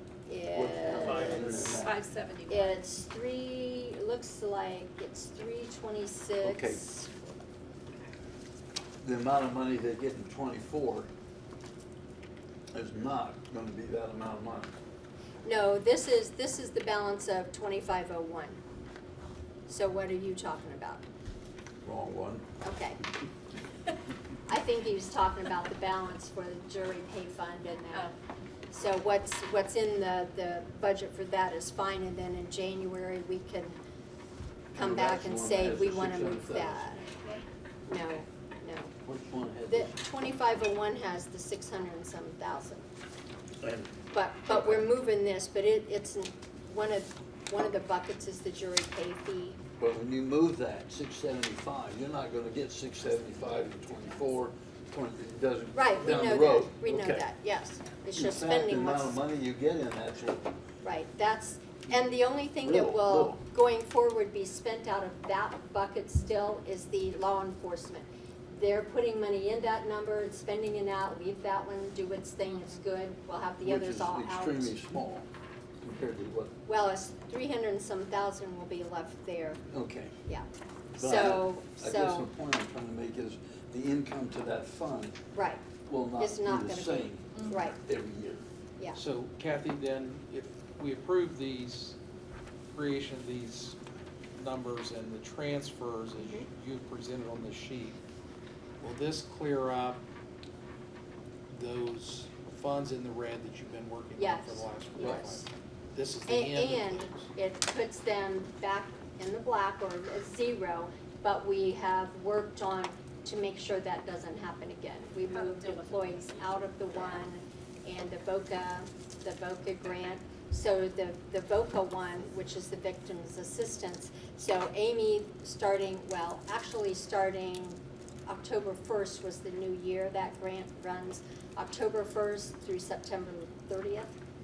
is, Five seventy-one. it's three, it looks like it's three twenty-six. The amount of money they get in twenty-four is not gonna be that amount of money. No, this is, this is the balance of twenty-five oh one. So what are you talking about? Wrong one. Okay. I think he was talking about the balance for the jury pay fund and that. So what's, what's in the, the budget for that is fine, and then in January, we can come And back that's and the one say, that has we the wanna move 600,000. that. No, no. Which one had The this? twenty-five oh one has the six hundred and some thousand, And but, but we're moving this, but it, it's, in- one of, one of the buckets is the jury pay fee. But when you move that, six seventy-five, you're not gonna get six seventy-five in twenty-four, twenty, it doesn't, Right, down we the know road. that, we know Okay. that, yes. It's In just fact, spending what's. The amount of money you get in that's what, Right, that's, and the only thing that Little, will, little. going forward, be spent out of that bucket still is the law enforcement. They're putting money in that number and spending it out, leave that one, do its thing, it's good, we'll have the which others is all out. extremely small compared to what, Well, it's three hundred and some thousand will be left there, okay. yeah. But So, I guess the so, point I'm trying to make is the income to that fund right, will not It's not be the gonna be- same right, every year. yeah, So Kathy, then, if we approve these, creation of these numbers and the transfers as you- you've presented on this sheet, will this clear up those funds in the red that you've been working on for Yes, the last four yes. months? This is the end And, of and those. it puts them back in the black or at zero, but we have worked on to make sure that doesn't happen again. We How to moved deal with it. employees out of the one and the VOCA, the VOCA grant. So the, the VOCA one, which is the victim's assistance, so Amy starting, well, actually starting October first was the new year. That grant runs October first through September thirtieth.